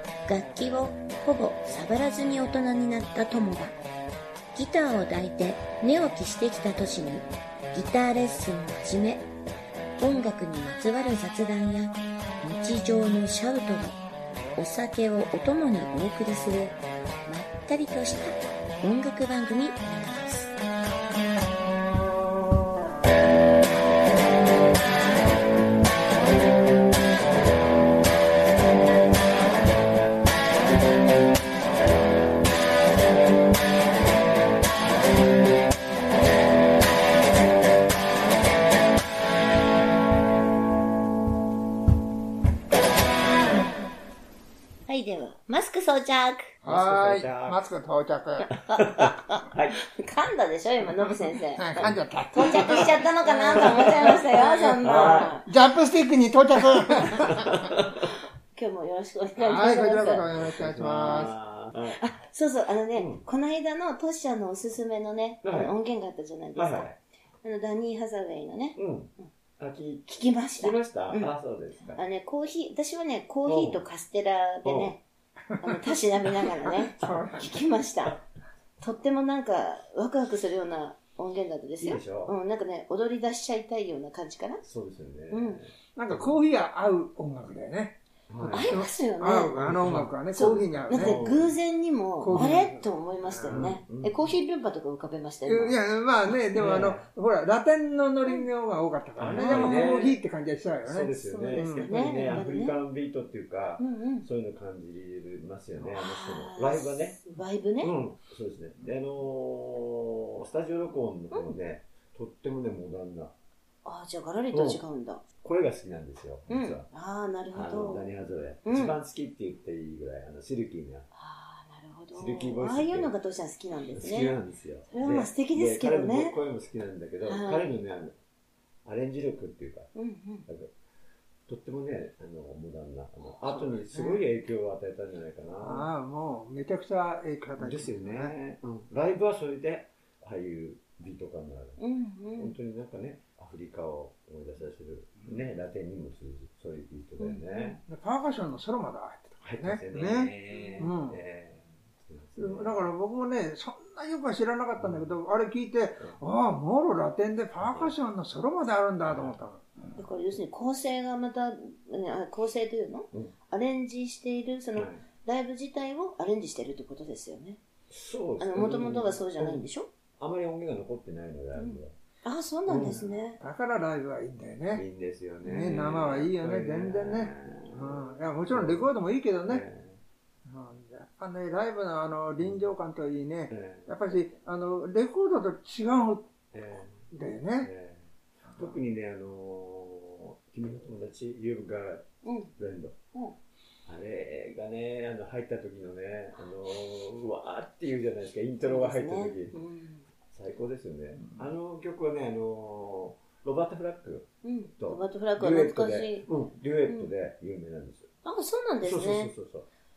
ばらずに大人になった友がギターを抱いて寝起きしてきた年にギターレッスンを始め音楽にまつわる雑談や日常のシャウトがお酒をお供にお送りするまったりとした音楽番組なのですはいではマスク装着はーい。ママスク 到着。はい。噛んだでしょ今ノブ先生はい、噛んじゃった。到着しちゃったのかなと思っちゃいましたよそんなジャンプスティックに到着は今日もよろしくお願いします、い、こちらこそよろしくお願いしまます。はいそうそう、あのね、うんこの間のトシちゃんのおすすめのね、あのはい音源があったじゃないですか。はいはい。あの、ダニー・ハサウェイのね、うん。あ、聞聞きまし聞たき。ましたうんあ、そうですかあ。のね、コーヒー、私はね、コーヒーとカステラでね、あの、たしなみながらね、す。聞きました。とってもなんか、ワクワクするような音源だったですよ。いいでしょうん、なんかね、踊り出しちゃいたいような感じかな。そうですよね。うんなんかコーヒーが合う音楽だよね。は合いいますよね。合う、あの音楽はね、コーヒーに合なうんかね。ね偶然にも、コあーヒーれと思いましたよねう。んえ、コーヒールンバとか浮かべましたよ。い今や、まあね、でもあのね、ほら、ラテンのノリの方が多かったからね。うんでもコねーヒーって感じがしたよそうでね。すよね。そうですよねやっぱりね、やっぱりねアフリカンビートっていうかう、んうん。そういうの感じますよね。あのあー人の。ライブはね。。ライブね。うん。そうですね。で、あのー、スタジオ録音の方ね、とってもね、モダンな。ああ、じゃあガラリとは違うんだ。声が好きなんですよ、う実んは。。ああ、なるあほの、どダ。ニハゾレ。うん一番好きって言っていいぐらい、あの、シルキーな。ああ、なるほシルキーボど。イスあっあていうのがどうしたら好きなんです好きなね。んですよ。それはまあ素敵ですけどねで彼の声も好きなんだけど、はい彼のね、あのアレンジ力っていうか、うんうん。なんかとってもね、あの、モダンな、あの、後にすごい影響を与えたんじゃないかな。ああ、もう、めちゃくちゃええ方ですよ。ね、うんライブはそれで、ああいうビート感がある。うん本当になんかね、アフリカを思い出させる、ね、ラテンにも通じる、そういうビートだよね。パーカッションのソロまで入って入ってたまかすらよね。ね。ね。ねうんねだから僕もね、そんなよくは知らなかったんだけど、あれ聞いて、ああ、モールラテンでパーカッションのソロまであるんだと思ったの。うん。だから要するに構成がまた、ねあ構成というのうんアレンジしている、そのはいライブ自体をアレンジしてるってことですよね。そうあですの、もともとはそうじゃないんでししょょ、あまり音源が残ってないので、ライブは。ああ、そうなんですね。だからライブはいいんだよいね。いんですよねね。生はいいよねやっぱり全然ねうん、いやもちろんレコードもいいけどね。えうん、やっぱね、ライブのあの臨場感といいえね。えやっぱし、あの、レコードと違うんええだよえね。え特にね、あのー君の友達、You've Got うん。 Friend うん。あれがね、あの、入った時のね、あのーうわーって言うじゃないですか、イントロが入ったそう時。ですねうん最高ですよね。あの曲はね、あのーロバート・フラック、うん。とロバート・フラックはデュエット懐かしでい、。うん、デュエットで有名なんですよ。ああ、そうなんですそうそうそうね。そうそう。ロ